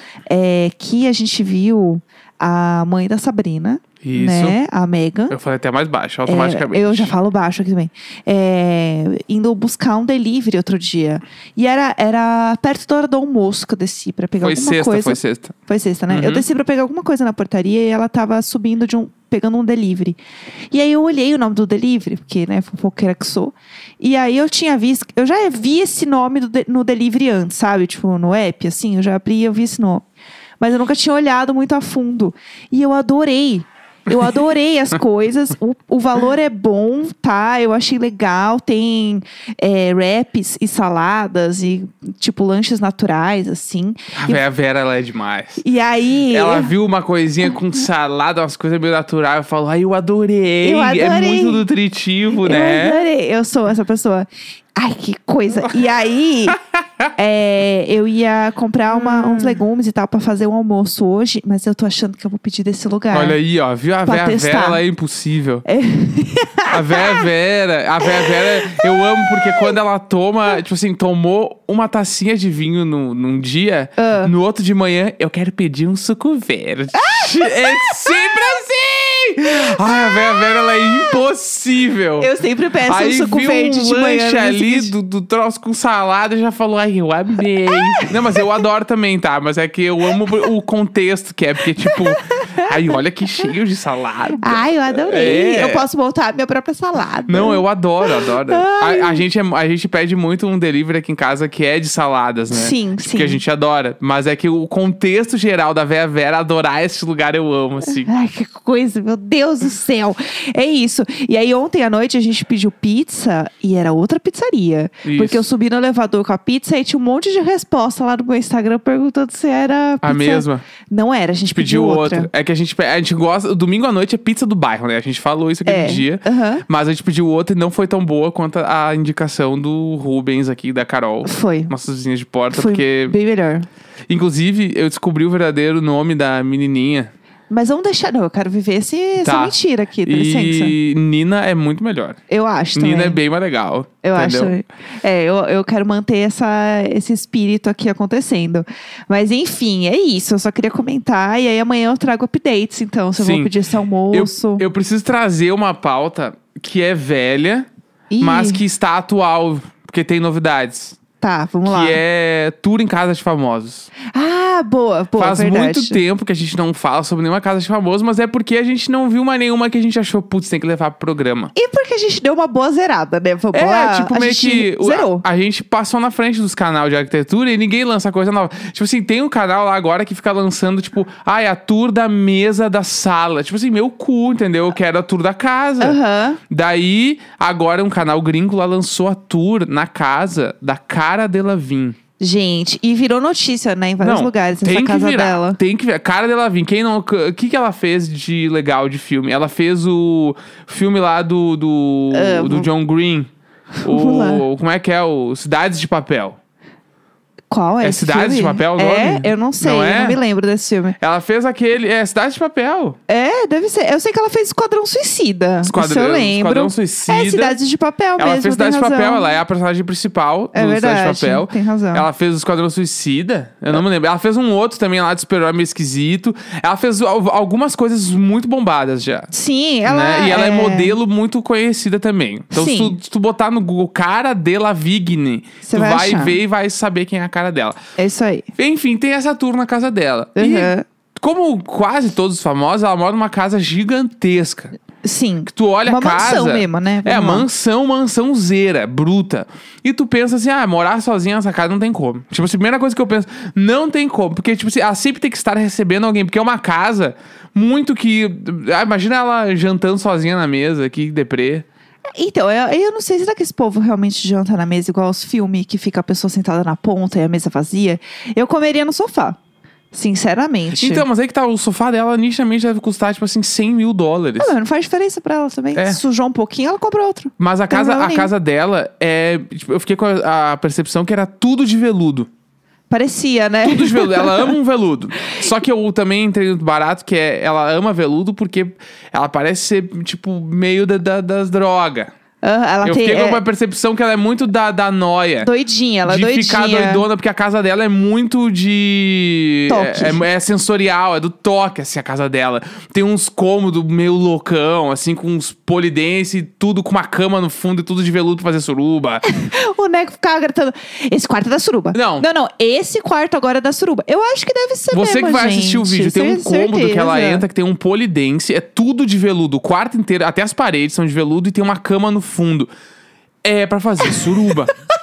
É, que a gente viu a mãe da Sabrina, Isso. né? A Megan. Eu falei até mais baixo, É, automaticamente. eu já falo baixo aqui também. É, indo buscar um delivery outro dia. E era, era perto da hora do almoço que eu desci pra pegar Foi alguma sexta, coisa. foi sexta. Foi sexta, né? Eu Uhum. desci pra pegar alguma coisa na portaria e ela tava subindo de um. pegando um delivery. E aí eu olhei o nome do delivery, porque, né, fofoqueira que sou. E aí eu tinha visto. Eu já vi esse nome do no delivery antes, sabe? Tipo, no app, assim, eu já abri e eu vi esse nome. Mas eu nunca tinha olhado muito a fundo. E eu adorei. Eu adorei as coisas. O, o valor é bom, tá? Eu achei legal. Tem é, wraps e saladas e, tipo, lanches naturais, assim. A véia Vera, ela é demais. E aí. Ela viu uma coisinha com salada, umas coisas meio naturais. Eu falo, ai, eu adorei. Eu É adorei. muito nutritivo, Eu né? adorei. Eu sou essa pessoa. Ai, que coisa. E aí, é, eu ia comprar uma- uns legumes e tal pra fazer um almoço hoje, mas eu tô achando que eu vou pedir desse lugar. Olha aí, ó. Viu? A. Vera, ela é impossível. É. A véia Vera, a véia Vera, eu amo porque quando ela toma, tipo assim, tomou uma tacinha de vinho no, num dia, Ah. no outro de manhã, eu quero pedir um suco verde. é sempre assim! Ai, a véia Vera, ela é impossível. Eu sempre peço Aí um suco verde um de manhã. dia ali do, do troço com salada e já falou, ai, eu amei. Não, mas eu adoro também, tá? Mas é que eu amo o contexto que é, porque tipo, ai, olha que cheio de salada. Ai, eu adorei. É. Eu posso montar a minha própria salada. Não, eu adoro, adoro. A, a gente é- a gente pede muito um delivery aqui em casa que é de saladas, né? Sim, sim. Que a gente adora. Mas é que o contexto geral da Véia Vera adorar esse lugar eu amo, assim. Ai, que coisa, meu Deus do céu. É isso. E aí, ontem à noite, a gente pediu pizza e era outra pizzaria. Isso. Porque eu subi no elevador com a pizza e tinha um monte de resposta lá no meu Instagram perguntando se era pizza. A mesma. Não era, a gente Pediu pediu, outra. É que a gente, pe- a gente gosta. Domingo à noite é pizza do bairro, né? A gente falou isso aquele É, dia. aham. Mas a gente pediu outra e não foi tão boa quanto a indicação do Rubens aqui, da Carol. Foi. Nossas vizinhas de porta, Foi porque. bem melhor. Inclusive, eu descobri o verdadeiro nome da menininha. Mas vamos deixar. Não, eu quero viver esse, essa Tá. mentira aqui, dá licença. E Nina é muito melhor. Eu acho Nina também. é bem mais legal. Eu acho entendeu? É, eu, eu quero manter essa, esse espírito aqui acontecendo. Mas enfim, é isso. Eu só queria comentar. E aí amanhã eu trago updates, então. Se eu Sim. vou pedir esse Eu, almoço. eu preciso trazer uma pauta que é velha, Ih, mas que está atual, porque tem novidades. Tá, vamos que lá. é tour em casa de famosos. Ah, boa, boa, Faz verdade. muito tempo que a gente não fala sobre nenhuma casa de famosos, mas é porque a gente não viu mais nenhuma que a gente achou, putz, tem que levar pro programa. E porque a gente deu uma boa zerada, né? Vamos É, lá, tipo, a meio que. Zerou. A, a gente passou na frente dos canais de arquitetura e ninguém lança coisa nova. Tipo assim, tem um canal lá agora que fica lançando, tipo, ai, a tour da mesa da sala. Tipo assim, meu cu, entendeu? Eu quero a tour da casa. Aham. Daí, agora um canal gringo lá lançou a tour na casa da Cara Delevingne. Gente, e virou notícia, né? Em vários Não, lugares, essa tem que casa virar, dela. Tem que ver. Cara Delevingne, quem não. O que, que ela fez de legal de filme? Ela fez o filme lá do. Do, Ah, do John Green. O, como é que é? O Cidades de Papel. Qual é, É esse Cidades de? Papel o É, nome? eu não sei, Não eu é? não me lembro desse filme. Ela fez aquele. É, Cidades de Papel. É, deve ser. Eu sei que ela fez Esquadrão Suicida. Esquadrão- eu lembro. Esquadrão Suicida. É, Cidades de Papel Ela mesmo, fez Cidades de tem Papel, razão. ela é a personagem principal É do verdade, de Papel. tem razão. Ela fez o Esquadrão Suicida, eu não me lembro. Ela fez um outro também lá de super-herói meio esquisito. Ela fez al- algumas coisas muito bombadas já. Sim, ela né? E ela é... modelo muito conhecida também. Então, se tu, se tu botar no Google cara de Lavigne, tu vai vai ver e vai saber quem é a cara dela. É isso aí. Enfim, tem essa tour na casa dela. Uhum. E, como quase todos os famosos, ela mora numa casa gigantesca. Sim. Que tu olha Uma a casa. mansão mesmo, né? É, lá. mansão, mansãozeira, bruta. E tu pensa assim, ah, morar sozinha nessa casa não tem como. Tipo, a primeira coisa que eu penso, não tem como. Porque, tipo assim, ela sempre tem que estar recebendo alguém. Porque é uma casa muito que. Ah, imagina ela jantando sozinha na mesa, que deprê. Então, eu, eu não sei, será que esse povo realmente janta na mesa igual os filmes que fica a pessoa sentada na ponta e a mesa vazia? Eu comeria no sofá. Sinceramente. Então, mas aí que tá, o sofá dela nitidamente deve custar, tipo assim, 100 mil dólares. Ah, não faz diferença pra ela também. É. Se Sujou um pouquinho, ela compra outro. Mas a Tem casa, problema a nenhum. casa dela é. Tipo, eu fiquei com a, a percepção que era tudo de veludo. Parecia, né? Tudo de veludo. Ela ama um veludo. Só que eu também entrei no barato que é ela ama veludo porque ela parece ser, tipo, meio da, da- das drogas. Ela eu tem, fiquei é, com uma percepção que ela é muito da, da noia. doidinha, ela é de doidinha. ficar doidona, porque a casa dela é muito de. Toque. É, é sensorial, é do toque, assim, a casa dela. Tem uns cômodos meio loucão, assim, com uns polidense, tudo com uma cama no fundo e tudo de veludo pra fazer suruba. O Neco ficava gritando: Esse quarto é da suruba. Não. Não, não. Esse quarto agora é da suruba. Eu acho que deve ser Você mesmo, que vai assistir o gente. vídeo, tem um cômodo que ela certeza. entra, que tem um polidense, é tudo de veludo. O quarto inteiro, até as paredes são de veludo e tem uma cama no fundo. É pra fazer suruba.